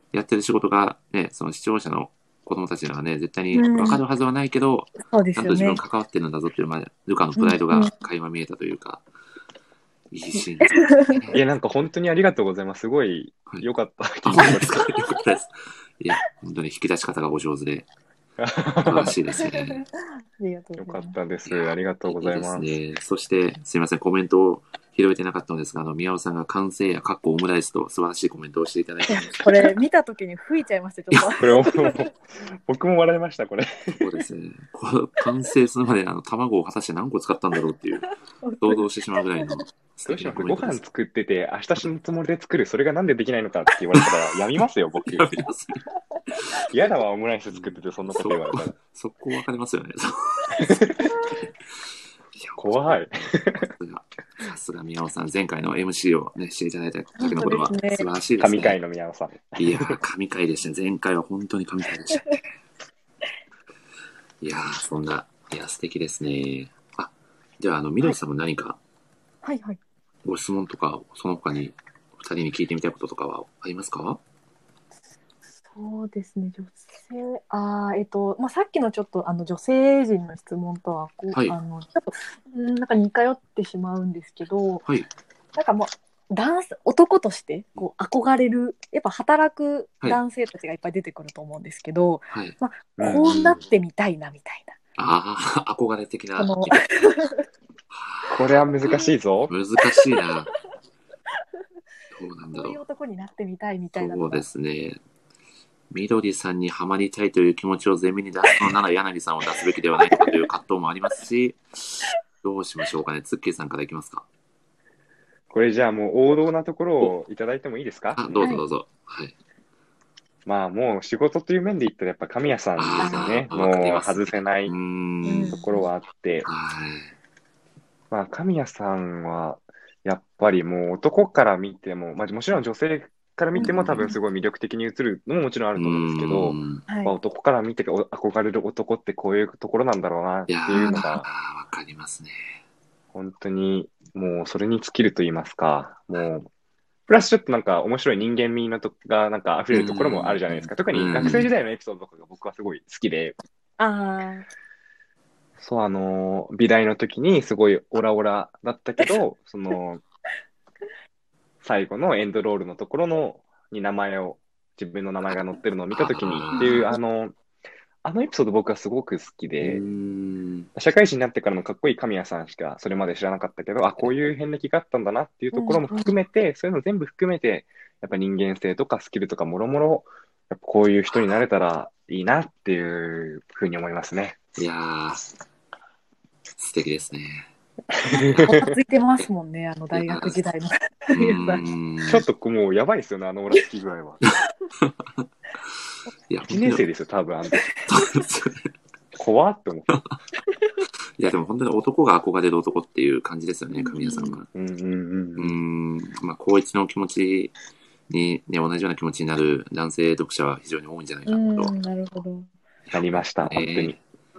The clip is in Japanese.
やってる仕事がね、その視聴者の子供たちにはね、絶対にうん分かるはずはないけど、ちゃんと自分。関わってるんだぞっていう、まあ、ルカのプライドが垣間見えたというか、いいシーンですね。いや、なんか本当にありがとうございます。すごいはい良かった。あ、本当ですかよかったです。いや、本当に引き出し方がお上手で、素晴らしいですね。ありがとうよございます。かったです。ありがとうございます。いいですね。そして、すいません、コメントを拾えてなかったのですが、あの、宮尾さんが完成や、かっこオムライスと素晴らしいコメントをしていただいて。これ見た時に吹いちゃいました、ちょっと。これも、僕も笑いました、これ。そうですね。これ完成するまで、あの、卵を果たして何個使ったんだろうっていう、想像してしまうぐらいの素どうし敵なますご飯コメントです。作ってて、明日死ぬつもりで作る、それがなんでできないのかって言われたら、やみますよ、僕。やめますね嫌だわ、オムライス作ってて、そんなこと言われたら。速攻わかりますよね。怖い。さすが、さすが宮尾さん、前回の MC をね、していただいた時のことは素晴らしいですね。神回の宮尾さん。いやー、神回でしたね。前回は本当に神回でしたね。いやー、そんな、いや、素敵ですね。あ、じゃあ、あの、みどりさんも何かはいはい。ご質問とか、その他に二人に聞いてみたいこととかはありますか？そうですね、女性、あーえっと、まあ、さっきのちょっと、あの、女性陣の質問とは、こう、はいあの、ちょなんか似通ってしまうんですけど、はい。なんかもう、男性男としてこう憧れるやっぱ働くはい男性たちがいっぱい出てくると思うんですけど、はい。うんこうなってみたいなみたいな。ああ、憧れ的な。これは難しいぞ。難しいな。どうなんだろう。こういう男になってみたいみたいなそうですね。みどりさんにはまりたいという気持ちを前面に出すのなら柳さんを出すべきではないのかという葛藤もありますし、どうしましょうかね。ツッキーさんからいきますか。これじゃあもう王道なところをいただいてもいいですか？あ、どうぞどうぞ。はい。まあもう仕事という面で言ったらやっぱ神谷さんですよね。もう外せない。ところはあって、はい。まあ神谷さんはやっぱりもう男から見ても、まあもちろん女性から見ても多分すごい魅力的に映るのももちろんあると思うんですけどう、ん。はい。まあ、男から見てお憧れる男ってこういうところなんだろうなっていうのが、わかりますね。本当にもうそれに尽きると言いますか、もう、プラスちょっとなんか面白い人間味のとがなんか溢れるところもあるじゃないですか。特に学生時代のエピソードとかが僕はすごい好きで、あそう、あの、美大の時にすごいオラオラだったけど、その、最後のエンドロールのところの、に名前を、自分の名前が載ってるのを見た時にっていう、あの、あのエピソード僕はすごく好きうで。社会人になってからのかっこいい神谷さんしかそれまで知らなかったけど、あ、こういう遍歴があったんだなっていうところも含めて、そういうの全部含めて、やっぱ人間性とかスキルとかもろもろ、やっぱこういう人になれたらいいなっていうふうに思いますね。いやー、素敵ですね。あ、落ち着いてますもんね、あの大学時代の。うーん。ちょっともうやばいですよね、あのオラつき具合は。いや、1年生ですよ、多分あの 怖って思って。いや、でも本当に男が憧れる男っていう感じですよね、神谷さんは。うんうんううんーん。まあ、高一の気持ちに、ね、同じような気持ちになる男性読者は非常に多いんじゃないかうなと。ん、なるほど。なりました、本当に。